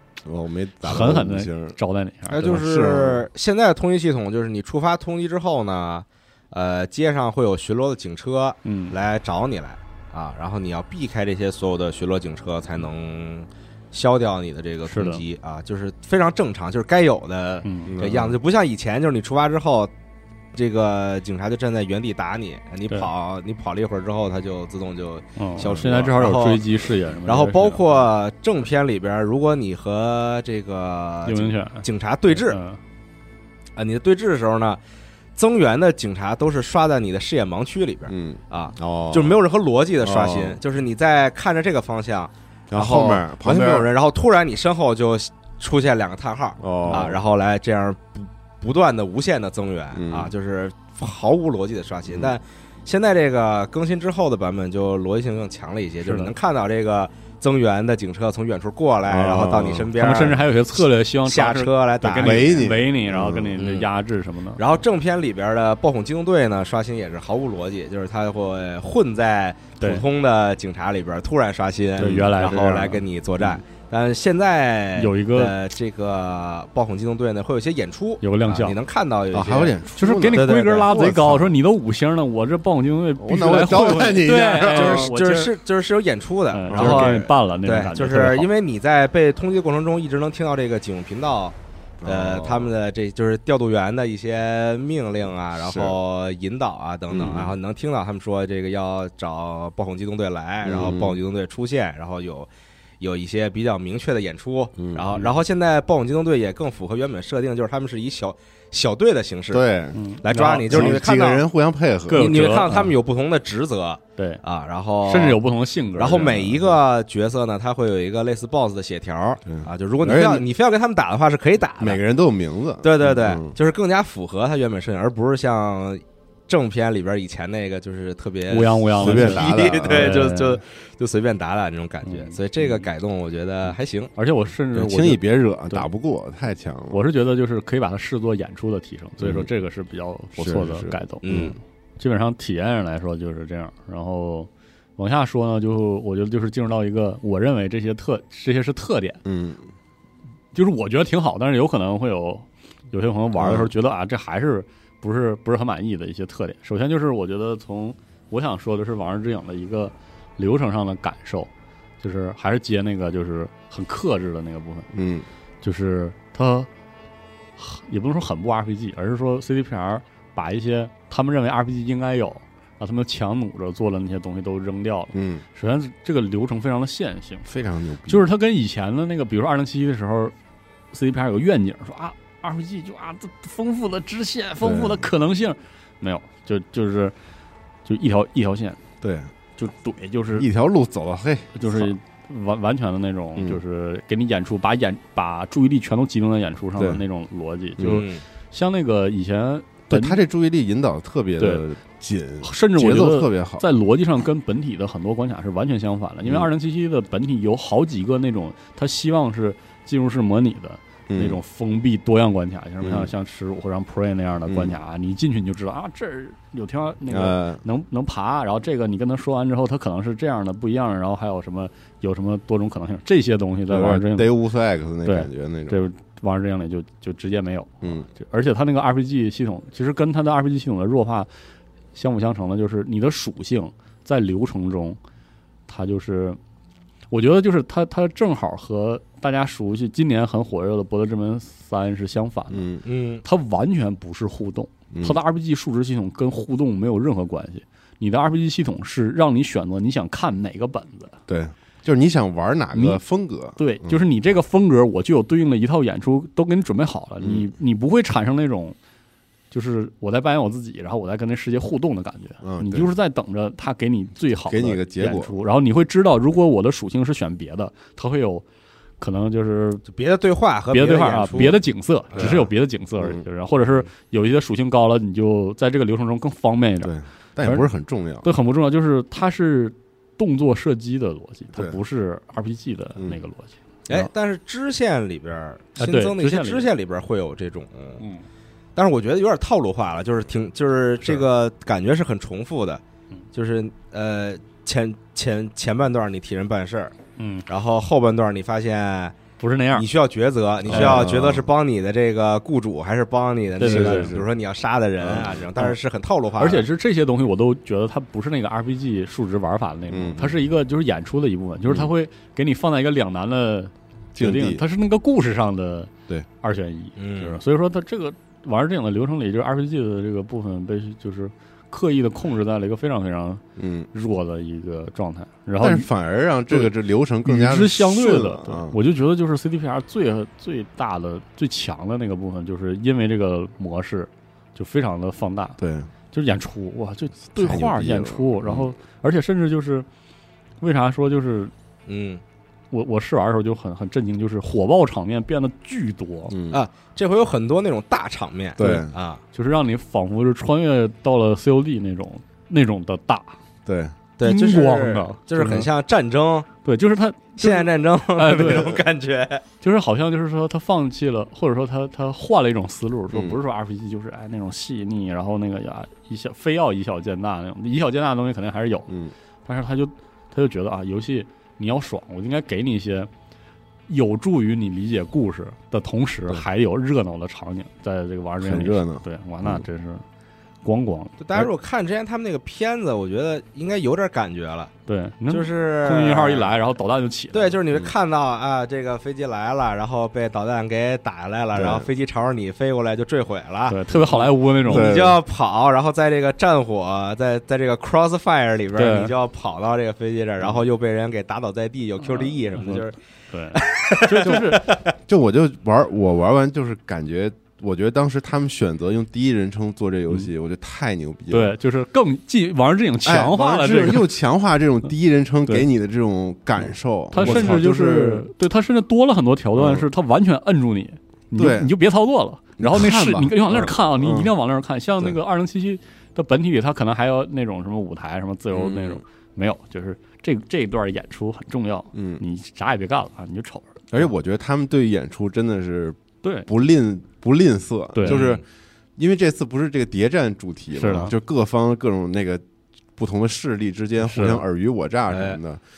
我没打狠狠的五星儿，招待你一下，那哎就对是现在的通缉系统，就是你触发通缉之后呢，呃，街上会有巡逻的警车嗯，来找你来啊，然后你要避开这些所有的巡逻警车，才能消掉你的这个是通的缉啊，就是非常正常，就是该有的嗯，这样子，就不像以前，就是你触发之后。这个警察就站在原地打你，你对跑，你跑了一会儿之后，他就自动就嗯，消失现在了至少然后有追击视野什么的，然后这些包括正片里边，如果你和这个幽警冥犬警察啊对峙嗯啊，你的对峙的时候呢，增援的警察都是刷在你的视野盲区里边嗯，啊，哦，就没有任何逻辑的刷新哦，就是你在看着这个方向，然后后面儿完旁全没边有儿人，然后突然你身后就出现两个叹号哦啊，然后来这样不不断的无限的增援嗯啊，就是毫无逻辑的刷新，嗯但。现在这个更新之后的版本就逻辑性更强了一些，是就的是能看到这个增援的警车从远处过来，哦然后到你身边他们，甚至还有些策略，希望啊下尝试车来对打跟你你围你围你，然后嗯跟你嗯压制什么的。然后正片里边的爆孔机动队呢，刷新也是毫无逻辑，就是他会混在普对通的警察里边突然刷新，对原来是然这样后的来跟你作战。但现在有一个呃这个爆孔机动队呢，会有一些演出，有个亮相啊你能看到有一些、啊，还有点出呢，就是给你对对规格拉贼我高，操说你都五星了，我这暴风军队必须我那我来得招混待你一对下哎就我是就是是就是是有演出的，嗯然就后是给你办了那种对，感觉，就是因为为你在被通缉的过程中，一直能听到这个警频道。呃，哦他们的这就是调度员的一些命令啊，然是后引导啊等等，嗯然后能听到他们说这个要找暴恐机动队来，嗯然后暴恐机动队出现，然后有有一些比较明确的演出，嗯然后然后现在暴恐机动队也更符合原本设定，就是他们是以小小队的形式对，嗯来抓你，就是你几会看几个到人互相配合各，有你你会责看到他们嗯有不同的职责对，啊，然后甚至有不同的性格。然啊后每一个角色呢，他会有一个类似 BOSS 的血条儿嗯啊，就如果你而非且要你你非要跟他们打的话，是可以打的。每个人都有名字，对对对嗯，就是更加符合他原本设定，而不是像正片里边以前那个就是特别乌泱乌泱随的便打打，对，就对就就随便打打那种感觉。嗯所以这个改动我觉得还行。而且我甚至对我轻易觉别惹，对打不过太强了。我是觉得就是可以把它视作演出的提升，所以说嗯这个是比较不错的是是改动。嗯，基本上体验上来说就是这样。然后往下说呢，就我觉得就是进入到一个我认为这些特这些是特点，嗯，就是我觉得挺好，但是有可能会有有些朋友玩的时嗯候觉得啊，这还是不是不是很满意的一些特点。首先就是我觉得从我想说的是《往日之影》的一个流程上的感受，就是还是接那个就是很克制的那个部分，嗯就是它也不能说很不 RPG，而是说 CDPR 把一些他们认为 RPG 应该有，把他们强弩着做的那些东西都扔掉了。嗯，首先这个流程非常的线性。非常牛逼，就是它跟以前的那个，比如说二零七一的时候，CDPR 有个愿景，说啊，RPG 就啊，这丰富的支线，丰富的可能性，没有，就就是就一条一条线，对就怼，就是一条路走到黑，就是完完全的那种，嗯就是给你演出，把演把注意力全都集中在演出上的对那种逻辑，嗯就像那个以前对本，他这注意力引导特别的紧，甚至我节觉奏特得。别好，在逻辑上跟本体的很多关卡是完全相反的，因为嗯二零七七的本体有好几个那种，它希望是进入式模拟的，嗯那种封闭多样关卡，像什么嗯像像耻辱或者像 Prey 那样的关卡，你一进去你就知道啊，这儿有条那个呃能能爬，然后这个你跟他说完之后，他可能是这样的不一样的，然后还有什么有什么多种可能性，这些东西在王有者之影点 Day 五 X 那对感觉那种，这王者之影里就就直接没有，嗯就而且它那个 RPG 系统其实跟它的 RPG 系统的弱化相辅相成的，就是你的属性在流程中，它就是我觉得就是它它正好和大家熟悉今年很火热的《博德之门三》是相反的。嗯嗯它完全不是互动，嗯，它的 RPG 数值系统跟互动没有任何关系。你的 RPG 系统是让你选择你想看哪个本子，对，就是你想玩哪个你风格，对，嗯就是你这个风格，我就有对应的一套演出都给你准备好了，嗯你你不会产生那种就是我在扮演我自己，然后我在跟那世界互动的感觉。嗯你对就是在等着他给你最好的给你个结果演出，然后你会知道，如果我的属性是选别的，它会有可能就是就别的对话和别的的对话啊演，出别的景色，对只是有别的景色而已，嗯就是或者是有一些属性高了，你就在这个流程中更方便一点。对，但也不是很重要。都很不重要，就是它是动作射击的逻辑，它对不是 RPG 的那个逻辑。哎，但是支线里边儿新啊对增的一些支线里边支线里边儿会有这种，嗯，但是我觉得有点套路化了，就是挺就是这个感觉是很重复的嗯，就是呃前前前半段你替人办事儿，嗯，然后后半段你发现不是那样你。需要抉择，你需哦要抉择是帮你的这个雇主还是帮你的对那对个，对对比如说你要杀的人啊这种，但是是很套路化的，而且是这些东西，我都觉得它不是那个 RPG 数值玩法的那种，嗯它是一个就是演出的一部分，就是它会给你放在一个两难的决境定，地它是那个故事上的对二选一，嗯就是所以说它这个玩电影的流程里，就是 RPG 的这个部分被就是刻意的控制在了一个非常非常嗯，弱的一个状态，然后但是反而让这个这流程更与加之相对顺的了，对啊。我就觉得就是 CDPR 最最大的、最强的那个部分，就是因为这个模式就非常的放大，对，就是演出哇，就对太牛话逼了演出，嗯然后而且甚至就是为啥说就是嗯我我试玩的时候就很很震惊，就是火爆场面变得巨多，嗯啊，这回有很多那种大场面，对嗯啊，就是让你仿佛是穿越到了 COD 那种那种的大，对，对，就是叮咣的就是很像战争，对，啊就是它现代战争哎 对那种感觉，就是好像就是说他放弃了，或者说他他换了一种思路，说嗯不是说 RPG 就是哎那种细腻，然后那个呀以小非要以小见大那种，以小见大的东西肯定还是有，嗯但是他就他就觉得啊，游戏你要爽，我就应该给你一些有助于你理解故事的同时，对还有热闹的场景，在这个玩儿这个很里热闹对，哇，那嗯真是咣咣，就大家如果看之前他们那个片子，我觉得应该有点感觉了，对，你看就是空军一号一。来，然后导弹就起来了，对，就是你会看到啊，这个飞机来了，然后被导弹给打下来了，对然后飞机朝着你飞过来就坠毁了，对，特别好莱坞那种，啊对你就要跑，然后在这个战火，在在这个 crossfire 里边对儿，你就要跑到这个飞机这儿，然后又被人给打倒在地，有 QDE 什么嗯的，就是对，就就是 就我就玩，我玩完就是感觉，我觉得当时他们选择用第一人称做这游戏，我觉得太牛逼 了。嗯对，就是更既《王者之影》哎强化了王者这之个 影又强化这种第一人称对给你的这种感受，它我甚操至就就是对它甚至多了很多条段，嗯是它完全摁住你，你就对你就别操作了。你然后那看视吧你你往那儿看啊，嗯你一定嗯要往那儿看。像那对个二零七七的本体里，它可能还有那种什么舞台、什么自由嗯那种，没有，就是这这一段演出很重要，嗯，你啥也别干了啊，你就瞅着。而且我觉得他们对演出真的是对不吝不吝啬，对嗯就是因为这次不是这个谍战主题是嘛，的就各方各种那个不同的势力之间是互的相尔虞我诈什么的。